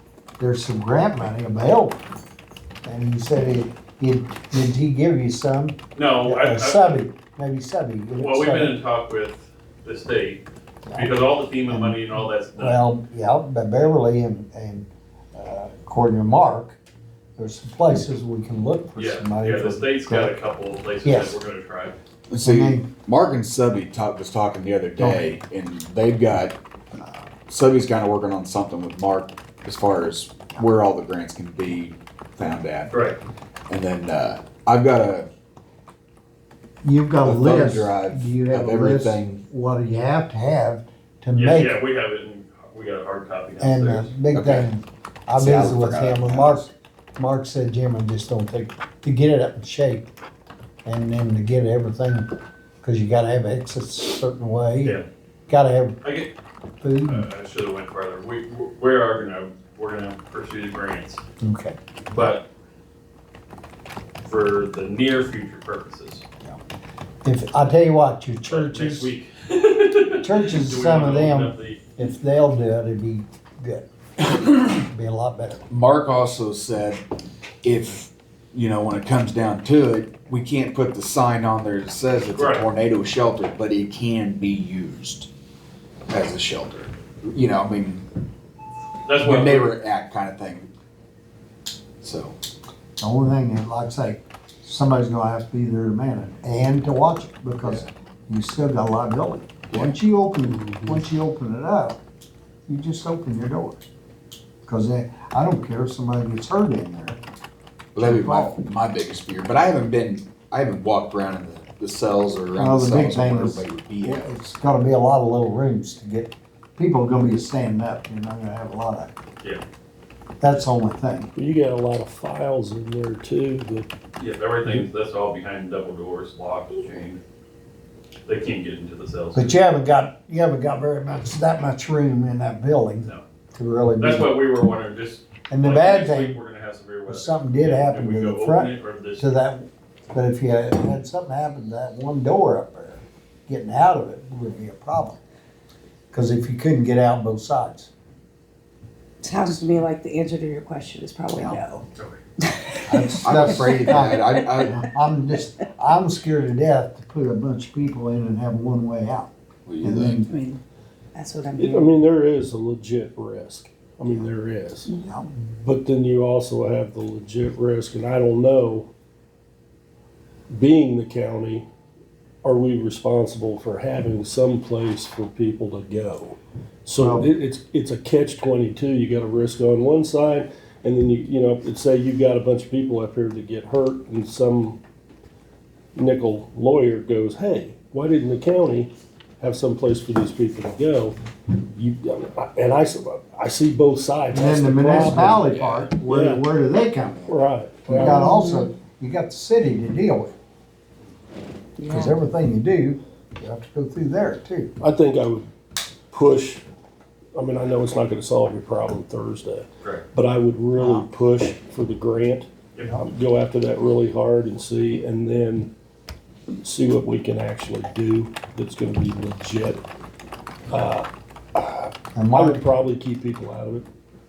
there's some grant money available. And he said, he- he, did he give you some? No, Oh, I, Uh, I, Subby, maybe subby. well, we've been in talk with the state, because all the FEMA money and all that's done. Well, yeah, but Beverly and, and uh, according to Mark, there's some places we can look for Yeah, some money. yeah, the for- state's got a couple of places Yes. that we're gonna try. Okay. See, Mark and Subby talk, was talking the other day, and they've got, uh, Subby's kind of working on something with Mark as far as where all the grants can be found at. Right, And then, uh, I've got a, You've got a a thumb list, drive do you have of a list, everything. what do you have to have to yeah, make yeah, we have it, in we got a hard copy And uh, the downstairs. big Okay. thing, I See, I visited with forgot him, and about Mark, that. Mark said, Jim, I just don't think, to get it up in shape, and then to get everything, cause you gotta have exits a certain way. Yeah. Gotta have I get, food, uh, I should've went farther, we, we are gonna, we're gonna pursue the grants, okay, but for the near future purposes. if, I tell you what, your But Next churches, week. churches, Do we some wanna of open them- up the- if they'll do it, it'd be good, be a lot better. Mark also said, if, you know, when it comes down to it, we can't put the sign on there that says it's a Right. tornado shelter, but it can be used as a shelter. You know, I mean, That's what. when they were at kind of thing. So, The only thing, is, like I say, somebody's gonna have to be there to man it and to watch it because you still got a lot going. Once you open, once you open it up, you just open your doors. Cause they- I don't care if somebody gets hurt in there. well, that'd be my, my biggest fear, but I haven't been, I haven't walked around in the, the cells or Well, around the the big cells where thing is- everybody would be at. It's gotta be a lot of little rooms to get, people are gonna be standing up, you're not gonna have a lot of. Yeah. That's the only thing. You got a lot of files in there too, that Yeah, everything, that's all behind double doors, locked, chained. They can't get into the cells. But you haven't got, you haven't got very much, that much room in that building. No. To really That's do it. what we were wondering, just. And the like, bad next thing, week We're gonna have severe if weather. something did Do happen we to go the open front, it or this? to that, but if you had had something happen to that one door up there, getting out of it would be a problem. Cause if you couldn't get out both sides, Sounds to me like the answer to your question is probably Yeah. no. Okay. that's, I'm that's- afraid of that. I, I, I'm just, I'm scared to death to put a bunch of people in and have one way out. what do you And think? I then, mean, that's what I'm I hearing. mean, there is a legit risk. I mean, there is. Yeah. But then you also have the legit risk, and I don't know, being the county, are we responsible for having some place for people to go? So Well- it, it's, it's a catch twenty-two. You got a risk on one side, and then you, you know, let's say you've got a bunch of people up here that get hurt and some nickel lawyer goes, hey, why didn't the county have some place for these people to go? You, and I, I see both and sides. That's then the the problem. municipality part, where, Yeah. where do they come in? Right. You got also, you got the city to deal with, cause Yeah. everything you do, you have to go through there too. I think I would push, I mean, I know it's not gonna solve your problem Thursday, Correct. but I would really push for the grant. Yep. Um, Go after that really hard and see, and then see what we can actually do that's gonna be legit. And I Mark, would probably keep people out of it,